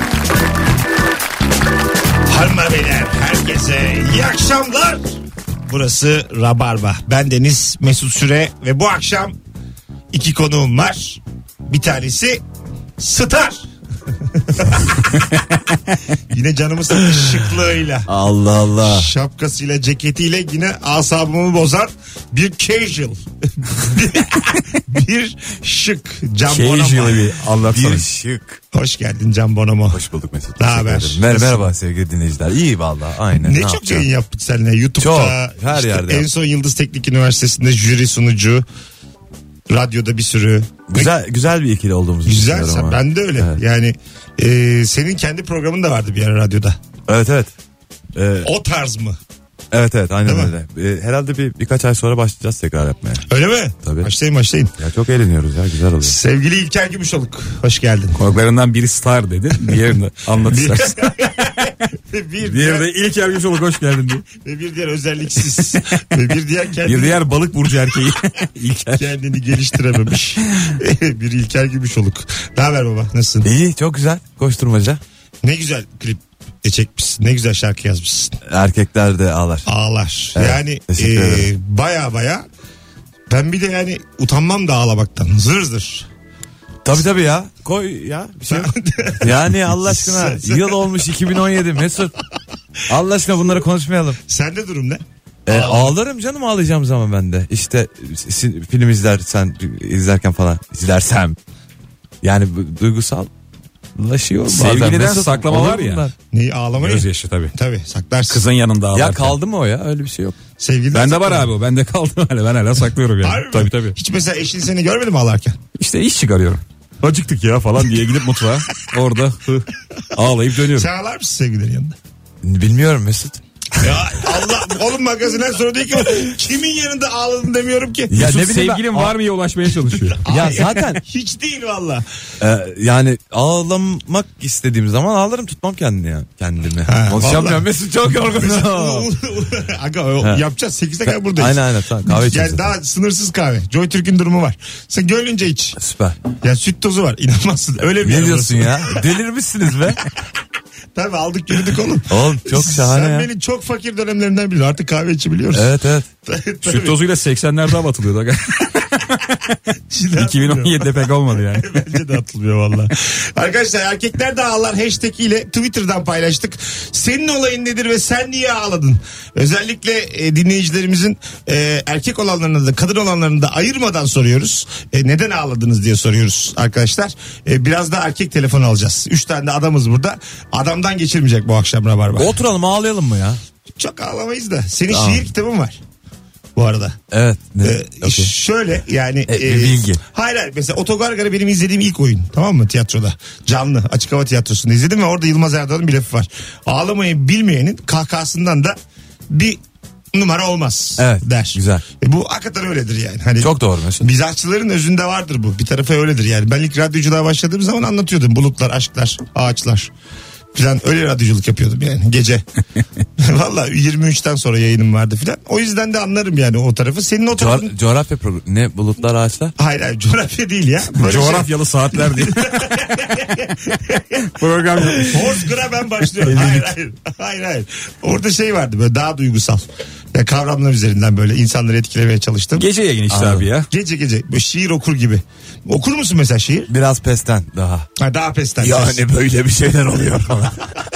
Hanımlar beyler herkese iyi akşamlar. Burası Rabarba. Ben Deniz Mesut Süre ve bu akşam iki konuğum var. Bir tanesi Star. yine canımı sıktı şıklığıyla. Allah Allah. Şapkasıyla, ceketiyle yine asabımı bozan bir casual. bir, bir şık. Can Bonomo. Casual bir anlatsana. Bir şık. Hoş geldin Can Bonomo. Hoş bulduk Mesut. Ne Teşekkür haber? ederim. Mer Nasıl? merhaba sevgili dinleyiciler. İyi valla aynen. Ne, çok şey- yapacağım? yayın yaptık seninle. YouTube'da Çok, her işte yerde en yaptık. son Yıldız Teknik Üniversitesi'nde jüri sunucu. Radyoda bir sürü. Güzel, güzel bir ikili olduğumuzu Güzel düşünüyorum ama. ben de öyle. Evet. Yani e, senin kendi programın da vardı bir ara radyoda. Evet evet. Ee, O tarz mı? evet evet aynen Değil mi? öyle. Ee, herhalde bir birkaç ay sonra başlayacağız tekrar yapmaya. Öyle mi? Tabii. Başlayın başlayın. Ya çok eğleniyoruz ya güzel oluyor. Sevgili İlker Gümüşoluk hoş geldin. Konuklarından biri star dedi. Diğerini anlat Bir, istersen. bir Diğeri diğer, de ilk yargıç olup hoş geldin diyor. ve bir diğer özelliksiz ve bir diğer kendini, Bir diğer balık burcu erkeği. İlker. kendini geliştirememiş. bir İlker Gümüşoluk. Ne haber baba nasılsın? İyi çok güzel koşturmaca. Ne güzel klip de çekmişsin. Ne güzel şarkı yazmışsın. Erkekler de ağlar. Ağlar. Evet, yani teşekkür ederim. e, baya baya ben bir de yani utanmam da ağlamaktan. Zır zır. Tabii tabii ya koy ya bir şey. yok. yani Allah aşkına Sen- yıl olmuş 2017 Mesut. Allah aşkına bunları konuşmayalım. Sende durum ne? E, ağlarım canım ağlayacağım zaman ben de. İşte si- film izlersen izlerken falan izlersem. Yani bu- duygusallaşıyor bazen. Sevgiliden Mesut, saklama olur var ya. bunlar. Neyi ağlamayı? Gözyaşı tabii. Tabii saklarsın. Kızın yanında ağlarken. Ya kaldı mı o ya öyle bir şey yok. Sevgili Bende var abi o. Bende kaldı hala. Ben hala saklıyorum yani. Harbi mi? tabii tabii. Hiç mesela eşin seni görmedi mi ağlarken? İşte iş çıkarıyorum. Acıktık ya falan diye gidip mutfağa. Orada hı, ağlayıp dönüyorum. Sen ağlar mısın sevgililerin yanında? Bilmiyorum Mesut. Ya Allah oğlum magazinden sonra diyor ki kimin yanında ağladın demiyorum ki. Ya Mesut ne bileyim ben- sevgilin var mı diye ulaşmaya çalışıyor. Ya Ay, zaten Hiç değil valla. e, yani ağlamak istediğim zaman ağlarım tutmam kendini yani kendimi. vallahi. Konuşamıyorum Mesut çok yorgunum. Aga o- yapacağız 8'e kadar buradayız. aynen aynen tamam kahve içeceğiz. Yani daha sınırsız kahve. Joy Türk'ün durumu var. Sen gönlünce iç. Süper. Ya süt tozu var. İnanmazsın. Öyle bir yer Ne diyorsun orası. ya? Delirmişsiniz be. Tabii aldık yürüdük oğlum. Oğlum çok şahane Sen ya. beni çok fakir dönemlerinden biliyorsun. Artık kahve içebiliyoruz. Evet evet. Tabii. Süt tozuyla 80'lerde hava atılıyordu. aga. Şimdi hatırlıyorum. 2017'de pek olmadı yani. Bence de atılmıyor valla. Arkadaşlar erkekler de ağlar hashtag ile Twitter'dan paylaştık. Senin olayın nedir ve sen niye ağladın? Özellikle e, dinleyicilerimizin e, erkek olanlarını da kadın olanlarını da ayırmadan soruyoruz. E, neden ağladınız diye soruyoruz arkadaşlar. E, biraz da erkek telefonu alacağız. Üç tane de adamız burada. Adamdan geçirmeyecek bu akşam Rabarba. Oturalım ağlayalım mı ya? Çok ağlamayız da. Senin şiir kitabın var bu arada. Evet. Ne? Ee, Okey. Şöyle yani E, bir bilgi. Hayır hayır mesela Otogargara benim izlediğim ilk oyun tamam mı tiyatroda canlı açık hava tiyatrosunda izledim ve orada Yılmaz Erdoğan'ın bir lafı var. Ağlamayı bilmeyenin kahkahasından da bir numara olmaz Evet, der. güzel. E, bu hakikaten öyledir yani. Hani Çok doğru Mesut. Mizahçıların özünde vardır bu. Bir tarafı öyledir yani. Ben ilk radyoculuğa başladığım zaman anlatıyordum. Bulutlar, aşklar, ağaçlar. Falan öyle radyoculuk yapıyordum yani gece. Valla 23'ten sonra yayınım vardı filan. O yüzden de anlarım yani o tarafı. Senin o tarafın... Co- coğrafya programı. Ne bulutlar ağaçlar? Hayır hayır coğrafya değil ya. Böyle şey. Coğrafyalı saatler diye. Program yapmış. Bozkır'a ben başlıyorum. hayır hayır. Hayır hayır. Orada şey vardı böyle daha duygusal. Ya kavramlar üzerinden böyle insanları etkilemeye çalıştım. Gece yayın işte Anladım. abi ya. Gece gece böyle şiir okur gibi. Okur musun mesela şiir? Biraz pesten daha. Ha, daha pesten. Ses. Yani böyle bir şeyler oluyor falan.